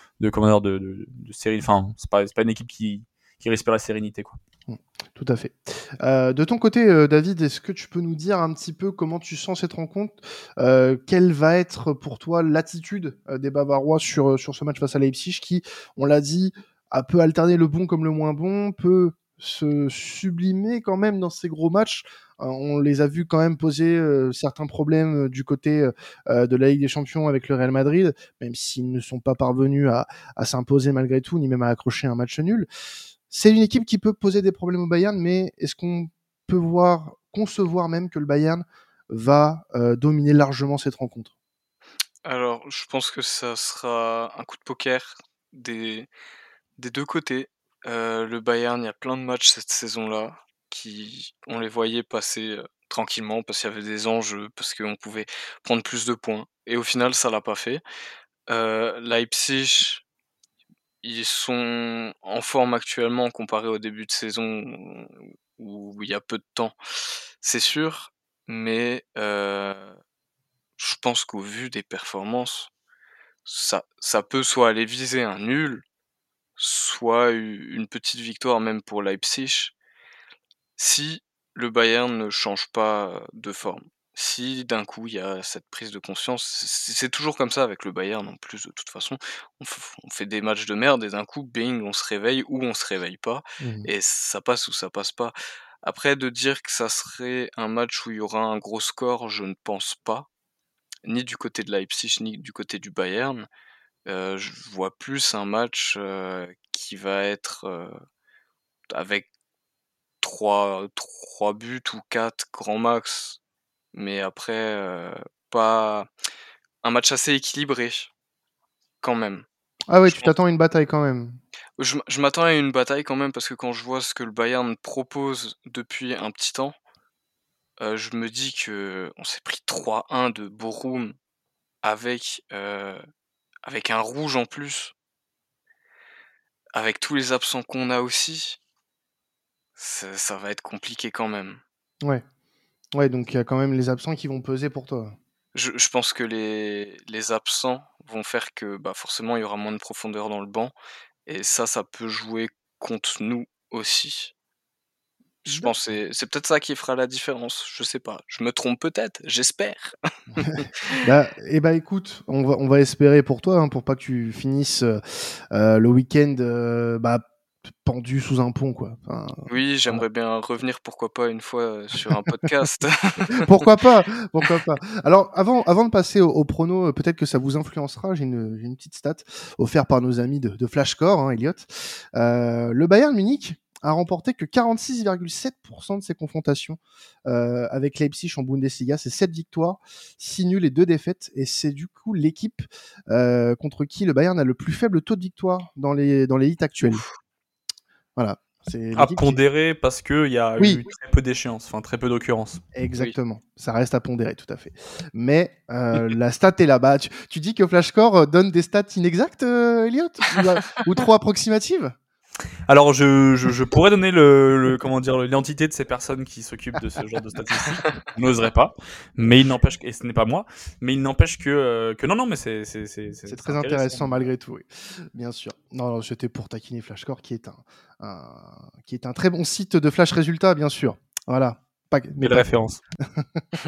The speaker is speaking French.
de comment de, de, de série. Enfin, c'est pas c'est pas une équipe qui qui respire la sérénité quoi. Tout à fait. Euh, de ton côté, euh, David, est-ce que tu peux nous dire un petit peu comment tu sens cette rencontre? Euh, Quelle va être pour toi l'attitude des Bavarois sur, sur ce match face à Leipzig qui, on l'a dit, a peu alterné le bon comme le moins bon, peut se sublimer quand même dans ces gros matchs? on les a vus quand même poser certains problèmes du côté de la Ligue des Champions avec le Real Madrid, même s'ils ne sont pas parvenus à, à s'imposer malgré tout, ni même à accrocher un match nul. C'est une équipe qui peut poser des problèmes au Bayern, mais est-ce qu'on peut voir, concevoir même que le Bayern va euh, dominer largement cette rencontre? Alors, je pense que ça sera un coup de poker des, deux côtés. Euh, le Bayern, il y a plein de matchs cette saison-là qui, on les voyait passer euh, tranquillement parce qu'il y avait des enjeux, parce qu'on pouvait prendre plus de points. Et au final, ça l'a pas fait. Leipzig, ils sont en forme actuellement comparé au début de saison où il y a peu de temps, c'est sûr, mais euh, je pense qu'au vu des performances, ça, ça peut soit aller viser un nul, soit une petite victoire même pour Leipzig, si le Bayern ne change pas de forme si d'un coup il y a cette prise de conscience, c'est toujours comme ça avec le Bayern en plus de toute façon, on, fait des matchs de merde et d'un coup bing on se réveille ou on se réveille pas mmh et ça passe ou ça passe pas. Après de dire que ça serait un match où il y aura un gros score, je ne pense pas, ni du côté de Leipzig ni du côté du Bayern. Euh, je vois plus un match euh, qui va être euh, avec trois, trois buts ou quatre grand max mais après, euh, pas un match assez équilibré, quand même. Ah ouais, tu t'attends à une bataille quand même. Je, je m'attends à une bataille quand même parce que quand je vois ce que le Bayern propose depuis un petit temps, euh, je me dis que on s'est pris 3-1 de Borum avec euh, avec un rouge en plus, avec tous les absents qu'on a aussi, ça, ça va être compliqué quand même. Ouais. Ouais, donc il y a quand même les absents qui vont peser pour toi. Je, je pense que les, les absents vont faire que bah, forcément il y aura moins de profondeur dans le banc. Et ça, ça peut jouer contre nous aussi. Je pense que c'est peut-être ça qui fera la différence. Je sais pas. Je me trompe peut-être. J'espère. bah, eh bah écoute, on va, on va espérer pour toi, hein, pour pas que tu finisses euh, le week-end euh, bah, pendu sous un pont quoi. oui, j'aimerais bien revenir pourquoi pas une fois euh, sur un podcast. pourquoi pas Pourquoi pas Alors avant avant de passer au, prono, euh, peut-être que ça vous influencera. J'ai une, une, petite stat offerte par nos amis de, de Flashcore, hein, Elliot. Euh, le Bayern Munich a remporté que 46,7% de ses confrontations euh, avec Leipzig en Bundesliga. C'est 7 victoires, 6 nuls et 2 défaites. Et c'est du coup l'équipe euh, contre qui le Bayern a le plus faible taux de victoire dans les, dans les hits actuels. Voilà. C'est À qui- pondérer parce qu'il y a Oui. eu très peu d'échéances, enfin très peu d'occurrences. Exactement. Ça reste à pondérer, tout à fait. Mais euh, la stat est là-bas. Tu, tu dis que Flashcore euh, donne des stats inexactes, euh, Elliot? Ou, ou trop approximatives? Alors, je, je, je pourrais donner le, le- comment dire l'identité de ces personnes qui s'occupent de ce genre de statistiques. Je n'oserais pas, mais il n'empêche et ce n'est pas moi, mais il n'empêche que euh, que non non mais c'est c'est très intéressant malgré tout, oui. bien sûr. Non, non c'était pour taquiner Flashcore, qui est un, un- qui est un très bon site de flash résultats, bien sûr. Voilà. Pas, mais pas- référence.